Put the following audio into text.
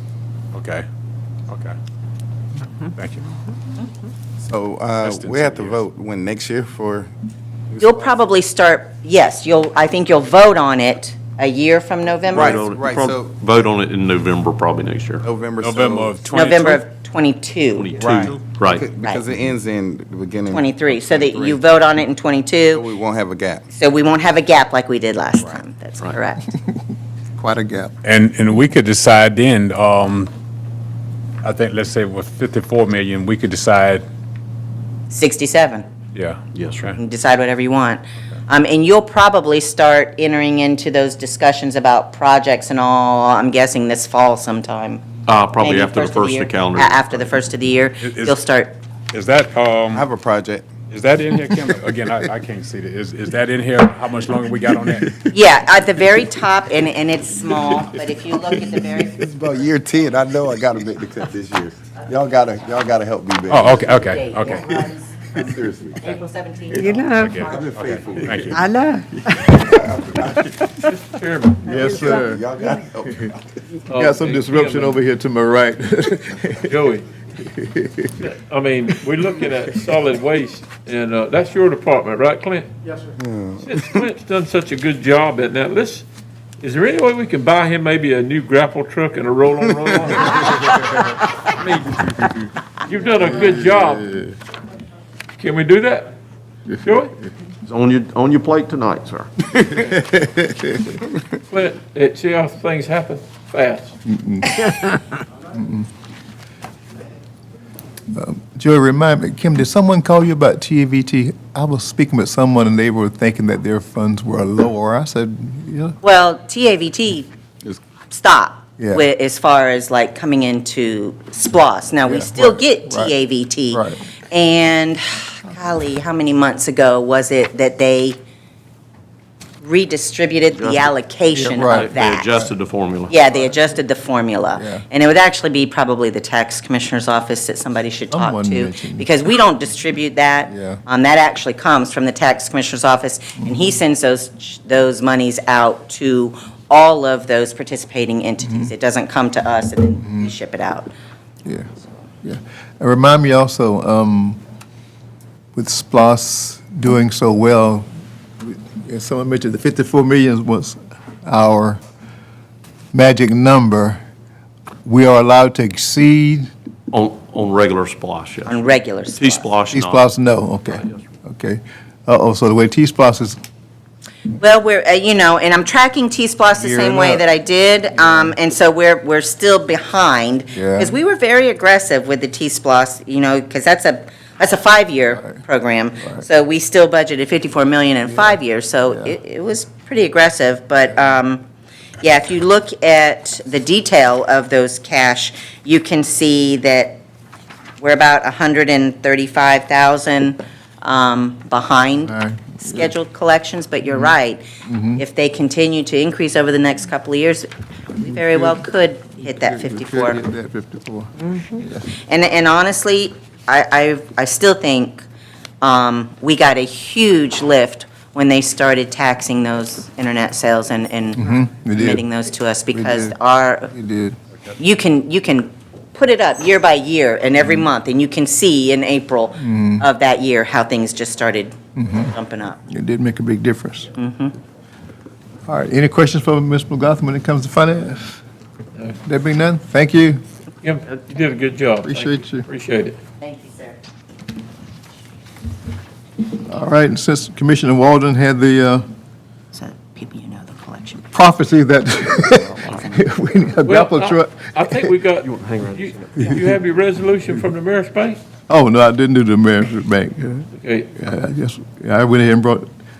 Okay, okay. Mm-hmm. Thank you. So uh, Less than we have ten to years. vote when next year for, You'll probably start, yes, you'll, I think you'll vote on it a year from November. Right. Vote on it. so- Prob- Vote on it in November, probably next year. November. so- November of 22? November of 22, Twenty-two, Right. right. Because it ends in the beginning. 23, so that you vote on it in So 22, We won't have a gap. so we won't have a gap like we did last time. That's Right. correct. Quite a gap. And, and we could decide then, um, I think, let's say with 54 million, we could decide, 67. yeah. Yes, sir. Okay. and decide whatever you want. Um, and you'll probably start entering into those discussions about projects and all, I'm guessing this fall sometime. Uh, probably Maybe after the first of the year. calendar. A- After the first of the year, is- you'll start, Is that, I um, have a project. is that in here, Kim? Again, I, I can't see it. Is, is that in here? How much longer we got on that? yeah, at the very top, and, and it's small, but if you look at the very, It's about year 10. I know I got to make the cut this year. Y'all gotta, y'all gotta help me, baby. Oh, okay, okay, It okay. runs Seriously. April You 17th. know, I've Okay, been faithful. Thank you. I know. Yes, sir. Y'all gotta help me. Oh, Oh, Got some disruption over here to my right. Joey. I mean, we're looking at solid waste, and uh, that's your department, right, Clint? Yes, sir. Since Clint's done such a good job at that, let's, is there any way we can buy him maybe a new grapple truck and a roll-on, roll-on? I mean, You've done a good job. Can we do that? Joey? It's on your, on your plate tonight, sir. Clint, it, see how things happen fast. Joey, remind me, Kim, did someone call you about TAVT? I was speaking with someone and they were thinking that their funds were lower. I said, yeah. Well, TAVT stop Yeah. with, as far as like coming into SPOS. Now, we Yeah, still right, get right, right. TAVT. And golly, how many months ago was it that they redistributed the Adjusted. allocation Yeah, right. of They that? adjusted the formula. Yeah, they adjusted the formula. Yeah. And it would actually be probably the tax commissioner's office that somebody should talk Someone to, mentioned- because we don't distribute that. Yeah. Um, That actually comes from the tax commissioner's office, and Mm-hmm. he sends those, those monies out to all of those participating entities. Mm-hmm. It doesn't come to us and then we ship it out. Yeah, yeah. And remind me also, um, with SPOS doing so well, as someone mentioned, the fifty-four million was our magic number. We are allowed to exceed, On, on regular splosh, yes. on regular stuff. T-splosh, not. T-SPOS, no, okay, okay. Uh-oh, so the way T-SPOS is, Well, we're, uh, you know, and I'm tracking T-Splosh the same Gearing way up. that I did, um, and so we're, we're still behind. Yeah. Because we were very aggressive with the T-Splosh, you know, because that's a, that's a five-year program. So we still budgeted 54 million in five years, so it, it was pretty aggressive. But, um, yeah, if you look at the detail of those cash, you can see that we're about 135,000 um, behind Aye. scheduled collections, but you're right. If they continue to increase over the next couple of years, we very well could hit that 54. Hit that fifty-four. And, and honestly, I, I, I still think, um, we got a huge lift when they started taxing those internet sales and, and Mm-hmm. we did. committing those to us because did. our, It did. you can, you can put it up year by year and every Mm-hmm. month, and you can see in April of that year how things just started Mm-hmm. jumping up. It did make a big difference. All right, any questions for Ms. McGlaughlin when it comes to finance? There being none, thank you. Kim, you did a good job. Thank Appreciate you. Appreciate it. Thank you, sir. All right, and since Commissioner Walden had the uh, So people you know the collection. prophecy that we need Well, uh, a grapple I- truck. I think we got, you, you have your resolution from the mayor's bank? Oh, no, I didn't do the Ameris Bank. Uh, Okay, I just, I went ahead and brought,